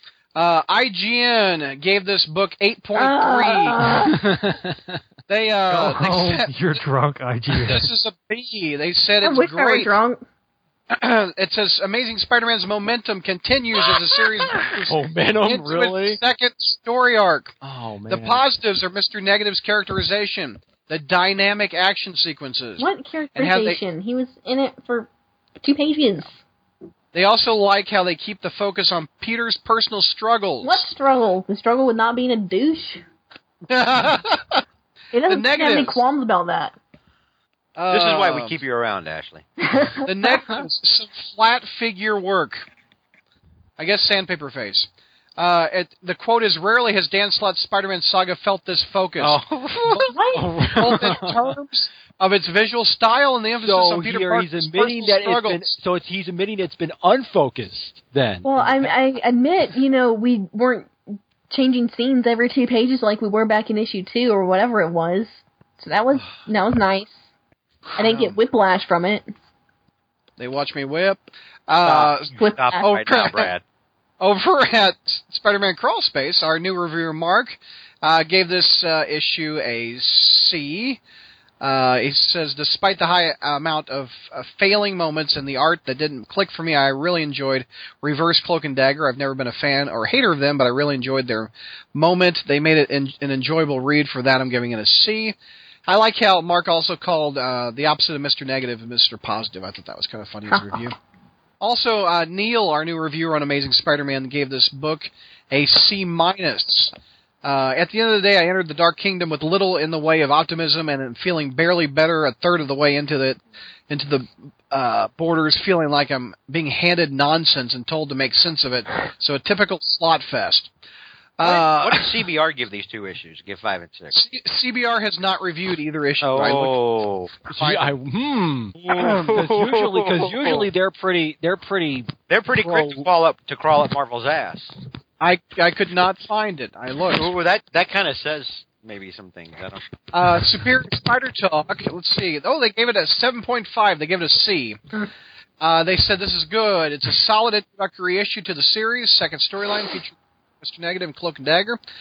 Uh, IGN gave this book eight point three. They uh, Uh. oh, they said you're drunk, IGN. this is a B. They said I it's wish I were great. drunk. it says Amazing Spider-Man's momentum continues as the series moves Momentum, into Oh, really? its second story arc. Oh man. The positives are Mr. Negative's characterization, the dynamic action sequences. What And how they- characterization? He was in it for two pages. They also like how they keep the focus on Peter's personal struggles. What struggle? The struggle with not being a douche. It doesn't have any negatives. qualms about that. This is Um, Uh, why we keep you around, Ashley. the negatives. Some flat figure work. I guess sandpaper face. Uh, it, the quote is rarely has Dan Slott's Spider-Man saga felt this focused. Oh. What? both in terms of its visual style and the emphasis so on Peter here Parker's he's admitting personal that it's struggles. been, so it's, he's admitting it's been unfocused then. Well, I, I admit, you know, we weren't changing scenes every two pages like we were back in issue two or whatever it was. So that was that was nice. I didn't get whiplash from it. They watch me whip. Uh, With Stop that. right now, okay. Brad. over at Spider-Man Crawl Space, our new reviewer Mark uh, gave this uh, issue a C. Uh, he says, despite the high amount of uh, failing moments in the art that didn't click for me, I really enjoyed Reverse Cloak and Dagger. I've never been a fan or hater of them, but I really enjoyed their moment. They made it en- an enjoyable read. For that, I'm giving it a C. I like how Mark also called uh, the opposite of Mr. Negative Mr. Positive. I thought that was kind of funny as a review. Also, uh, Neil, our new reviewer on Amazing Spider-Man, gave this book a C minus. Uh, at the end of the day, I entered the Dark Kingdom with little in the way of optimism, and am feeling barely better a third of the way into the into the uh, borders, feeling like I'm being handed nonsense and told to make sense of it. So a typical slot fest. Uh, what did CBR give these two issues? Give five and six. C- CBR has not reviewed either issue. I looked Oh, Gee, I- hmm. Because usually, because usually they're pretty, they're pretty. they're pretty quick to Well- crawl up to crawl up Marvel's ass. I I could not find it. I looked. Ooh, that that kind of says maybe some things. I don't. Uh, Superior Spider Talk. Let's see. Oh, they gave it a 7.5. They gave it a C. Uh, they said this is good. It's a solid introductory issue to the series. Second storyline featuring Mr. Negative and Cloak and Dagger.